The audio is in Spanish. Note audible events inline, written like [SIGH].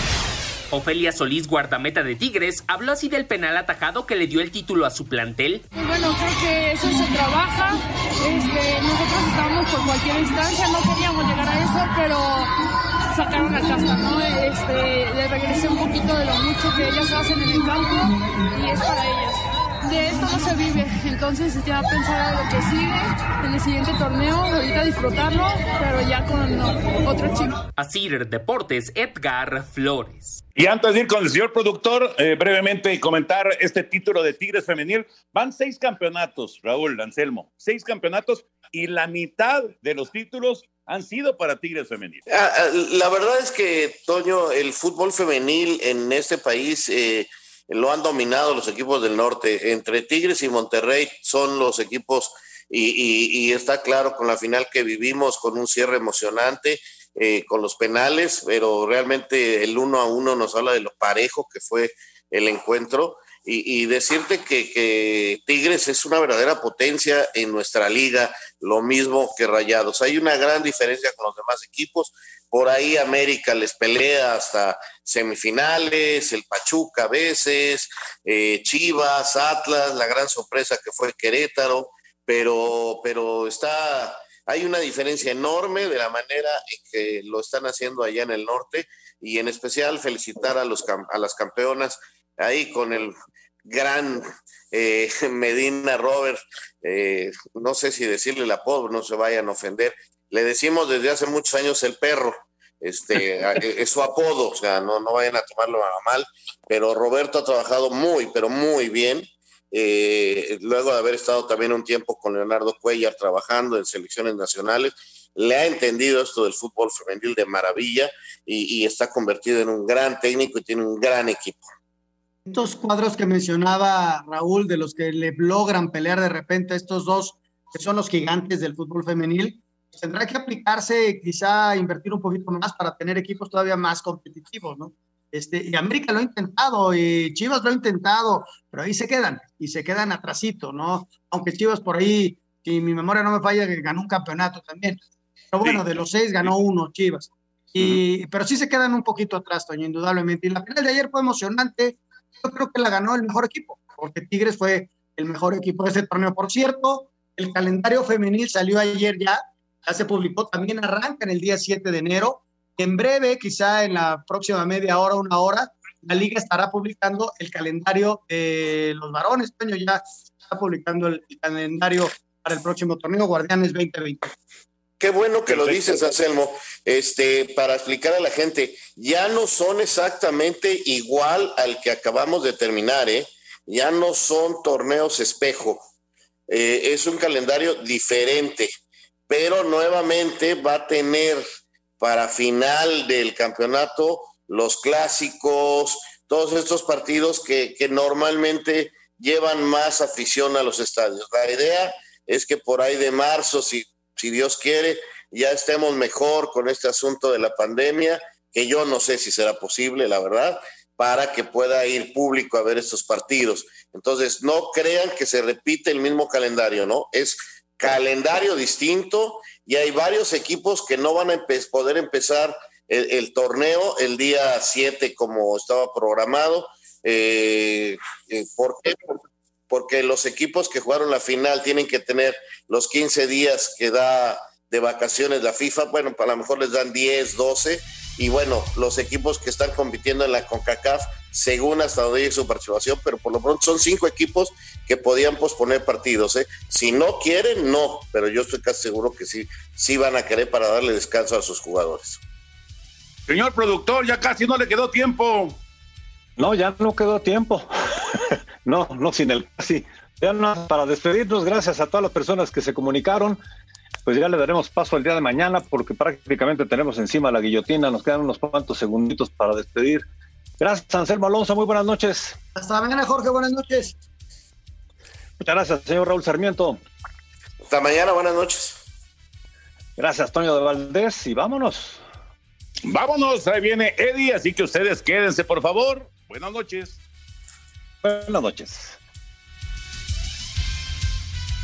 Ofelia Solís, guardameta de Tigres, habló así del penal atajado que le dio el título a su plantel. Bueno, creo que eso se trabaja. Este, nosotros estábamos por cualquier instancia, no queríamos llegar a eso, pero sacaron la casta, ¿no? Este, le regresé un poquito de lo mucho que ellas hacen en el campo y es para ellas. De esto no se vive, entonces ya pensar a lo que sigue en el siguiente torneo, ahorita disfrutarlo, pero ya con otro chico. Asir Deportes, Edgar Flores. Y antes de ir con el señor productor, eh, brevemente comentar este título de Tigres Femenil. Van seis campeonatos, Raúl Anselmo, seis campeonatos y la mitad de los títulos han sido para Tigres Femenil. Ah, ah, la verdad es que, Toño, el fútbol femenil en este país eh, lo han dominado los equipos del norte. Entre Tigres y Monterrey son los equipos, y, está claro con la final que vivimos, con un cierre emocionante. Eh, con los penales, pero realmente el uno a uno nos habla de lo parejo que fue el encuentro y, decirte que, Tigres es una verdadera potencia en nuestra liga, lo mismo que Rayados. Hay una gran diferencia con los demás equipos. Por ahí América les pelea hasta semifinales, el Pachuca a veces, eh, Chivas, Atlas, la gran sorpresa que fue Querétaro, pero, pero está, hay una diferencia enorme de la manera en que lo están haciendo allá en el norte y en especial felicitar a, los, a las campeonas ahí con el gran eh, [LAUGHS] Medina Robert, eh, no sé si decirle la pobre, no se vayan a ofender, le decimos desde hace muchos años el perro, este, [LAUGHS] es su apodo, o sea, no, no vayan a tomarlo mal, pero Roberto ha trabajado muy, pero muy bien. Eh, luego de haber estado también un tiempo con Leonardo Cuellar trabajando en selecciones nacionales, le ha entendido esto del fútbol femenil de maravilla y está convertido en un gran técnico y tiene un gran equipo estos cuadros que mencionaba Raúl, de los que le logran pelear de repente estos dos, que son los gigantes del fútbol femenil, pues tendrá que aplicarse, quizá invertir un poquito más para tener equipos todavía más competitivos, ¿no? Este, y América lo ha intentado, y Chivas lo ha intentado, pero ahí se quedan, y se quedan atrasito, ¿no? Aunque Chivas por ahí, si mi memoria no me falla, ganó un campeonato también. Pero bueno, de los seis ganó uno Chivas. Y, Pero sí se quedan un poquito atrás, Toño, indudablemente. Y la final de ayer fue emocionante, yo creo que la ganó el mejor equipo, porque Tigres fue el mejor equipo de ese torneo. Por cierto, el calendario femenil salió ayer ya, ya se publicó, también arranca en el día 7 de enero. En breve, quizá en la próxima media hora, una hora, la liga estará publicando el calendario de los varones. Este año ya está publicando el, calendario para el próximo torneo Guardianes 2020. Qué bueno que lo dices, Anselmo. Este, para explicar a la gente, ya no son exactamente igual al que acabamos de terminar, ¿eh? Ya no son torneos espejo. Eh, es un calendario diferente, pero nuevamente va a tener para final del campeonato los clásicos, todos estos partidos que, que normalmente llevan más afición a los estadios. La idea es que por ahí de marzo, si si Dios quiere, ya estemos mejor con este asunto de la pandemia, que yo no sé si será posible, la verdad, para que pueda ir público a ver estos partidos. Entonces, no crean que se repite el mismo calendario, ¿no? Es calendario distinto y hay varios equipos que no van a poder empezar el, torneo el día 7 como estaba programado. Eh, eh, ¿Por qué? porque los equipos que jugaron la final tienen que tener los 15 días que da de vacaciones la FIFA, bueno, a lo mejor les dan 10, 12, y bueno, los equipos que están compitiendo en la CONCACAF, según hasta donde llegue su participación, pero por lo pronto son cinco equipos que podían posponer partidos. ¿eh? Si no quieren, no, pero yo estoy casi seguro que sí, sí van a querer para darle descanso a sus jugadores. Señor productor, ya casi no le quedó tiempo. No, ya no quedó tiempo. [LAUGHS] no, no sin el [LAUGHS] casi. Ya no, para despedirnos, gracias a todas las personas que se comunicaron. Pues ya le daremos paso el día de mañana porque prácticamente tenemos encima la guillotina. Nos quedan unos cuantos segunditos para despedir. Gracias, Anselmo Alonso. Muy buenas noches. Hasta mañana, Jorge. Buenas noches. Muchas gracias, señor Raúl Sarmiento. Hasta mañana. Buenas noches. Gracias, Toño de Valdés. Y vámonos. Vámonos. Ahí viene Eddie. Así que ustedes quédense, por favor. Buenas noches. Buenas noches.